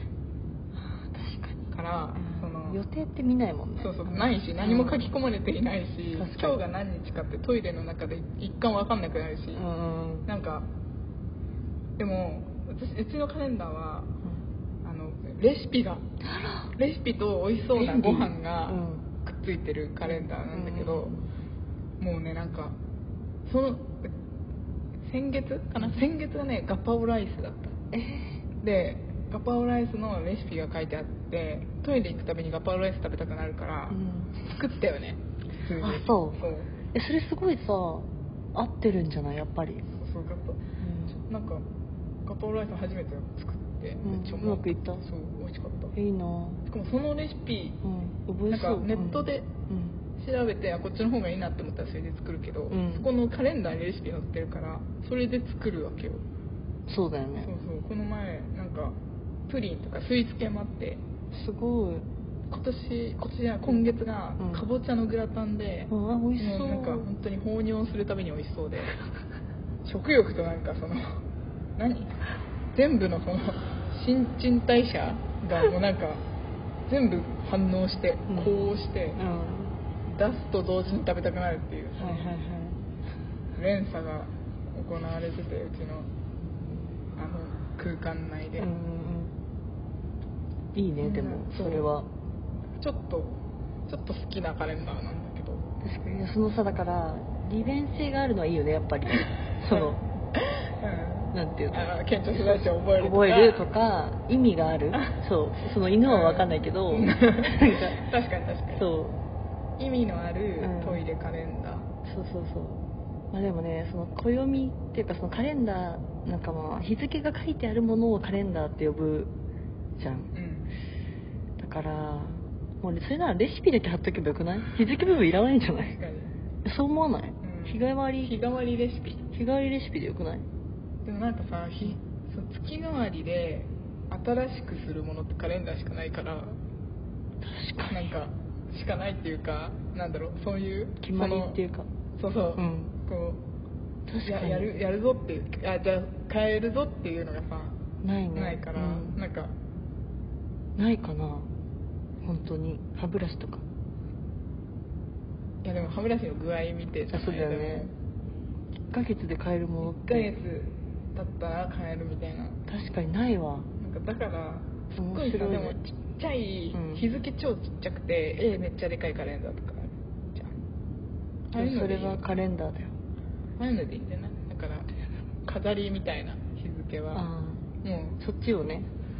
確かにからその予定って見ないもんねそうそうないし何も書き込まれていないし、うん確か今に日が何日かってトイレの中で一貫分かんなくなるし、うんうんなんかでも私うちのカレンダーはあのレシピがレシピと美味しそうなご飯がうんくっついてるカレンダーなんだけど、うもうねなんかその先月かな先月はねガパオライスだったんえでガパオライスのレシピが書いてあってトイレ行くたびにガパオライス食べたくなるから、ーうん作ったよね普通にあそうそうえそれすごいさ合ってるんじゃないやっぱり、そうガパうんなんかガパオライス初めて作って、うんめっちゃうまくいったそう美味しかったしいいなぁかもそのレシピうん覚なえんかそうネットでうん調べて、あこっちの方がいいなって思ったらそれで作るけど、うんそこのカレンダーにレシピ載ってるからそれで作るわけようんそうだよねそうそうこの前なんかプリンとかスイーツ系もあってすごい、今年今年じゃない今月がうんかぼちゃのグラタンで、うん、あ美味しそもううなんか本当に放尿するたびに美味しそうで 食欲となんかその何全部のその新陳代謝がもうなんか全部反応してうんこうしてうんは出すと同時に食べたくなるっていういはいはい連鎖が行われててうちのあの空間内で、うんうんいいねでもうんそうそれはちょっとちょっと好きなカレンダーなんだけど確かにいやそのさだから利便性があるのはいいよねやっ ぱりそのう、なんていうんのあの県庁所在地を覚えるとか覚えるとか意味があるそうその犬は分かんないけど、 うんなん確かかに確かにそう意味のあるうんトイレカレンダー、そうそうそうまあでもねその暦っていうかそのカレンダーなんかまあ日付が書いてあるものをカレンダーって呼ぶじゃんうんだからもうねそれならレシピだけ貼っとけばよくない日付部分いらないんじゃない確かに、そう思わない、うん日替わ日り替わりレシピ日替わりレシピでよくないでもなんかさ日その月替わりで新しくするものってカレンダーしかないから確かなにんかしかないっていうかなんだろうそういう決まりっていうかそのそうそう、うんこ確うやかにやるやるぞっていうあじゃあ変えるぞっていうのがさないねないから、うんなんかないかな本当に歯ブラシとかいやでも歯ブラシの具合見てじゃあないそうだよね1ヶ月で買えるものっ1ヶて月経ったら変えるみたいな確かにないわなんかだからすっ面ご白いいさ、ねでもちっちゃい、うん日付超ちっちゃくて絵めっちゃでかいカレンダーとかあるじゃんああいうのそでれいいはカレンダーだよああいうのでいいんじゃないだから飾りみたいな日付はあもあそっちをね